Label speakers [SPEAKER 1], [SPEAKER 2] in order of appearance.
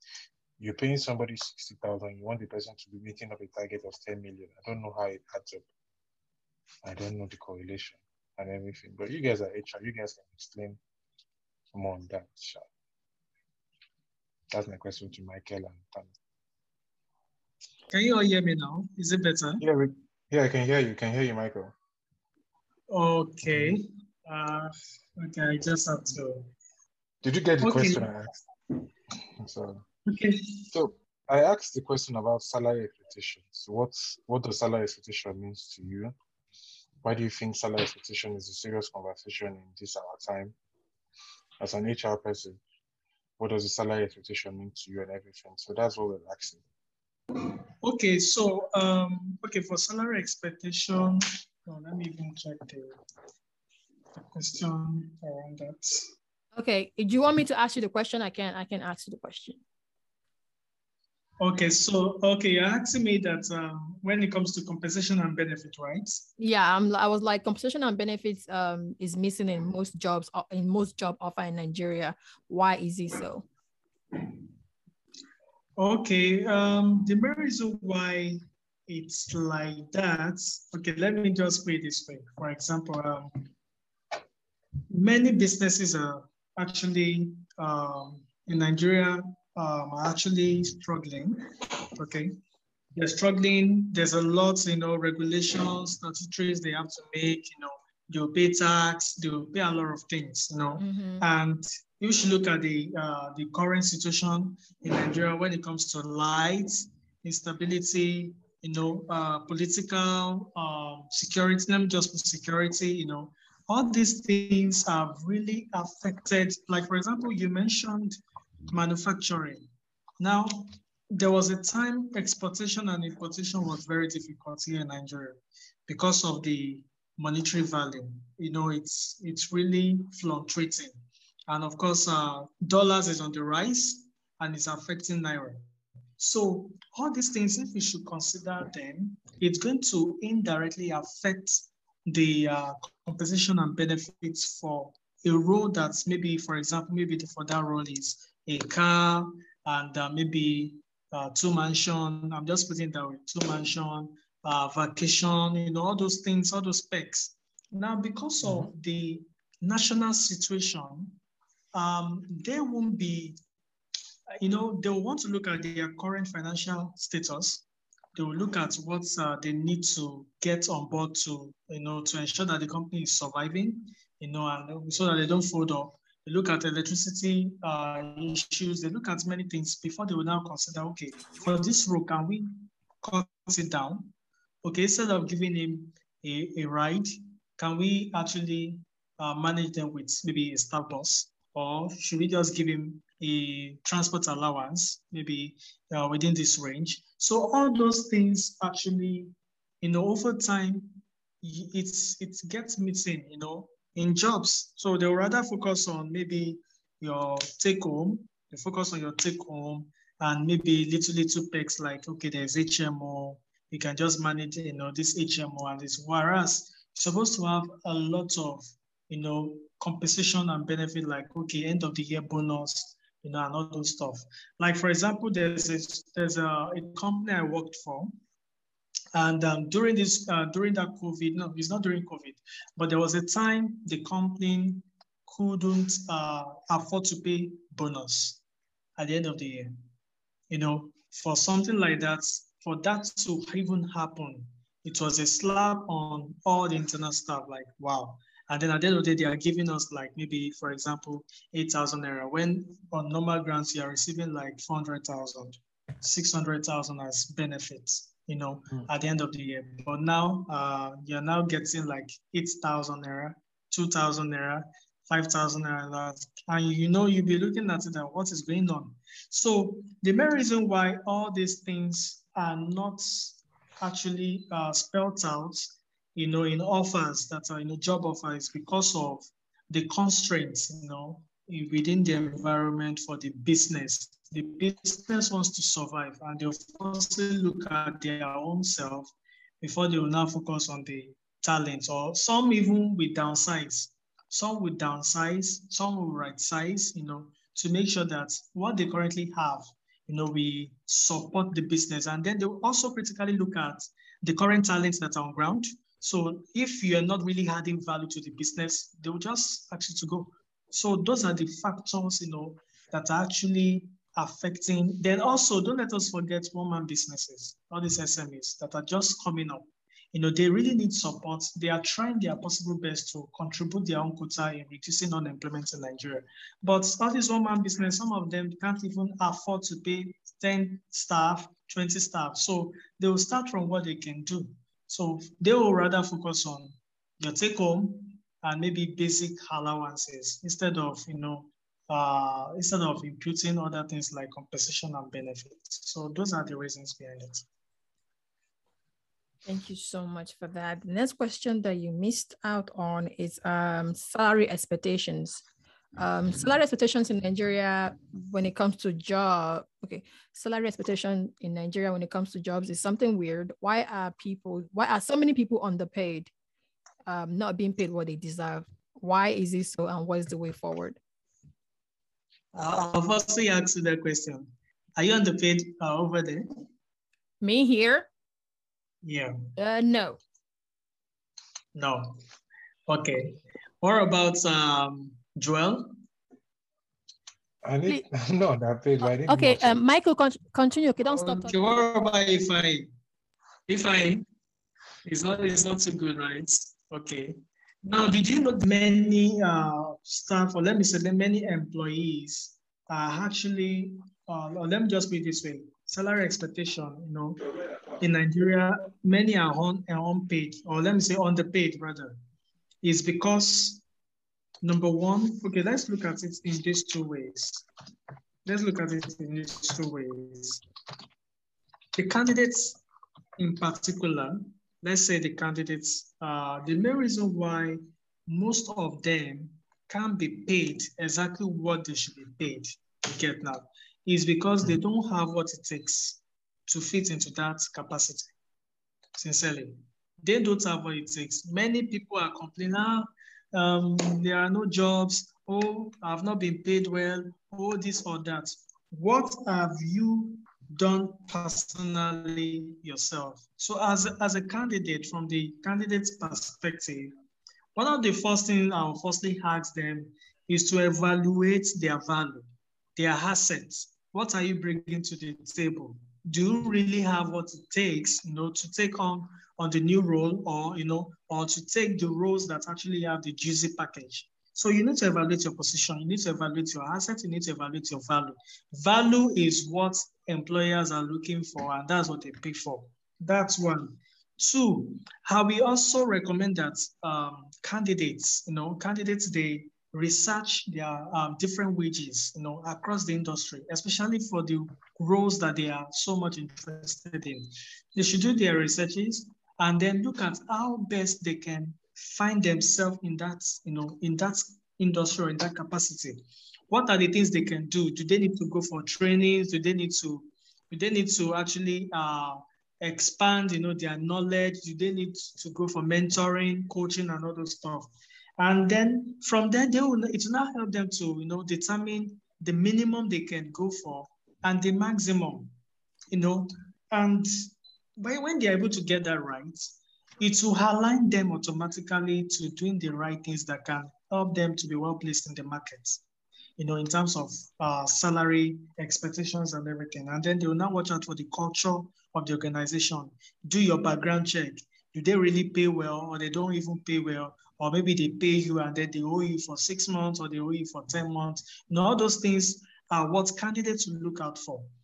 [SPEAKER 1] You're paying somebody 60,000, you want the person to be meeting up a target of 10 million. I don't know how it adds up. I don't know the correlation and everything. But you guys are HR, you guys can explain more on that. That's my question to Michael and Tom.
[SPEAKER 2] Can you all hear me now? Is it better?
[SPEAKER 1] Yeah, we, yeah, I can hear you. Can hear you, Michael.
[SPEAKER 2] Okay. Uh, okay, I just have to.
[SPEAKER 1] Did you get the okay. question I asked? Sorry. Okay. So I asked the question about salary expectations. What's what does salary expectation means to you? Why do you think salary expectation is a serious conversation in this our time? As an HR person, what does the salary expectation mean to you and everything? So that's what we're asking.
[SPEAKER 2] Okay, so um, okay for salary expectation. Oh, let me even check the question around that.
[SPEAKER 3] Okay, do you want me to ask you the question? I can I can ask you the question.
[SPEAKER 2] Okay, so okay, you're asking me that um, when it comes to compensation and benefit, right?
[SPEAKER 3] Yeah, I'm, I was like, compensation and benefits um, is missing in most jobs in most job offer in Nigeria. Why is it so?
[SPEAKER 2] Okay, um, the main reason why it's like that. Okay, let me just put it this way. For example, um, many businesses are actually um, in Nigeria um, are actually struggling. Okay, they're struggling. There's a lot, you know, regulations, statutories they have to make. You know, they'll pay tax, they'll pay a lot of things. You know, mm-hmm. and you should look at the uh, the current situation in Nigeria when it comes to light instability. You know, uh, political um, security. Me just security. You know, all these things have really affected. Like for example, you mentioned manufacturing. Now, there was a time exportation and importation was very difficult here in Nigeria because of the monetary value. You know, it's it's really fluctuating. And of course, uh, dollars is on the rise and it's affecting Naira. So all these things, if we should consider them, it's going to indirectly affect the uh, compensation and benefits for a role that's maybe, for example, maybe for that role is a car and uh, maybe uh, two mansion. I'm just putting that way, two mansion, uh, vacation, you know, all those things, all those specs. Now, because mm -hmm. of mm-hmm. the national situation, um, they won't be, you know, they will want to look at their current financial status. They will look at what uh, they need to get on board to, you know, to ensure that the company is surviving, you know, and so that they don't fold up they look at electricity uh, issues, they look at many things before they will now consider, okay, for this role, can we cut it down? Okay, instead of giving him a, a ride, can we actually uh, manage them with maybe a staff bus? Or should we just give him a transport allowance, maybe uh, within this range? So all those things actually, you know, over time, it's it gets missing, you know, in jobs. So they'll rather focus on maybe your take home, they focus on your take home and maybe little, little perks like, okay, there's HMO, you can just manage, you know, this HMO and this. Whereas you're supposed to have a lot of, you know, compensation and benefit like, okay, end of the year bonus, you know, and all those stuff. Like, for example, there's a, there's a, a company I worked for and um, during this, uh, during that COVID, no, it's not during COVID, but there was a time the company couldn't uh, afford to pay bonus at the end of the year. You know, for something like that, for that to even happen, it was a slap on all the internal staff. Like, wow. And then at the end of the day, they are giving us like maybe, for example, 8,000 naira. When on normal grants, you are receiving like 400,000, 600,000 as benefits, you know, mm. at the end of the year. But now uh, you're now getting like 8,000 naira, 2,000 naira, 5,000 naira. And you know, you'll be looking at it and what is going on. So the main reason why all these things are not actually uh, spelled out you know, in offers that are, you know, job offers because of the constraints, you know, within the environment for the business. The business wants to survive and they also look at their own self before they will now focus on the talent or some even with downsize. Some will downsize, some will right size, you know, to make sure that what they currently have, you know, we support the business. And then they will also critically look at the current talents that are on ground so if you're not really adding value to the business, they will just ask you to go. So those are the factors, you know, that are actually affecting. Then also, don't let us forget one-man businesses, all these SMEs that are just coming up. You know, they really need support. They are trying their possible best to contribute their own quota in reducing unemployment in Nigeria. But all these one-man business, some of them can't even afford to pay 10 staff, 20 staff. So they will start from what they can do. So they will rather focus on your take home and maybe basic allowances instead of, you know, uh, instead of imputing other things like compensation and benefits. So those are the reasons behind it.
[SPEAKER 3] Thank you so much for that. The next question that you missed out on is um, salary expectations. Um, salary expectations in Nigeria when it comes to job, okay, salary expectation in Nigeria when it comes to jobs is something weird. Why are people, why are so many people underpaid, um, not being paid what they deserve? Why is this so and what is the way forward?
[SPEAKER 2] I'll firstly ask you that question. Are you underpaid uh, over there?
[SPEAKER 3] Me here?
[SPEAKER 2] Yeah.
[SPEAKER 3] Uh, no.
[SPEAKER 2] No. Okay. What about um, Joel?
[SPEAKER 1] I need no that page. I need
[SPEAKER 3] okay, um, Michael, con continue. Okay, don't stop.
[SPEAKER 2] Okay, what about if I if I it's not it's not so good, right? Okay. Now, did you know many uh, staff, or let me say, many employees are actually, uh, or let me just put it this way: salary expectation. You know, in Nigeria, many are on are unpaid, or let me say underpaid rather, is because Number one, okay, let's look at it in these two ways. Let's look at it in these two ways. The candidates in particular, let's say the candidates, uh, the main reason why most of them can't be paid exactly what they should be paid, to get now, is because they don't have what it takes to fit into that capacity. Sincerely, they don't have what it takes. Many people are complaining, ah, um, there are no jobs, oh, I've not been paid well, oh, this or that. What have you done personally yourself? So as, as a candidate, from the candidate's perspective, one of the first things I will firstly ask them is to evaluate their value, their assets. What are you bringing to the table? Do you really have what it takes, you know, to take on on the new role or, you know, or to take the roles that actually have the juicy package. So you need to evaluate your position. You need to evaluate your assets. You need to evaluate your value. Value is what employers are looking for, and that's what they pay for. That's one. Two, how we also recommend that um, candidates, you know, candidates, they research their um, different wages, you know, across the industry, especially for the roles that they are so much interested in. They should do their researches and then look at how best they can find themselves in that, you know, in that industry or in that capacity. What are the things they can do? Do they need to go for trainings? Do they need to, do they need to actually uh, expand, you know, their knowledge? Do they need to go for mentoring, coaching, and those stuff? And then from there, they will, it will now help them to, you know, determine the minimum they can go for and the maximum, you know, and when, when they're able to get that right, it will align them automatically to doing the right things that can help them to be well placed in the market, you know, in terms of uh, salary expectations and everything. And then they will now watch out for the culture of the organization. Do your background check. Do they really pay well or they don't even pay well? or maybe they pay you and then they owe you for six months or they owe you for 10 months. You know, all those things are what candidates will look out for.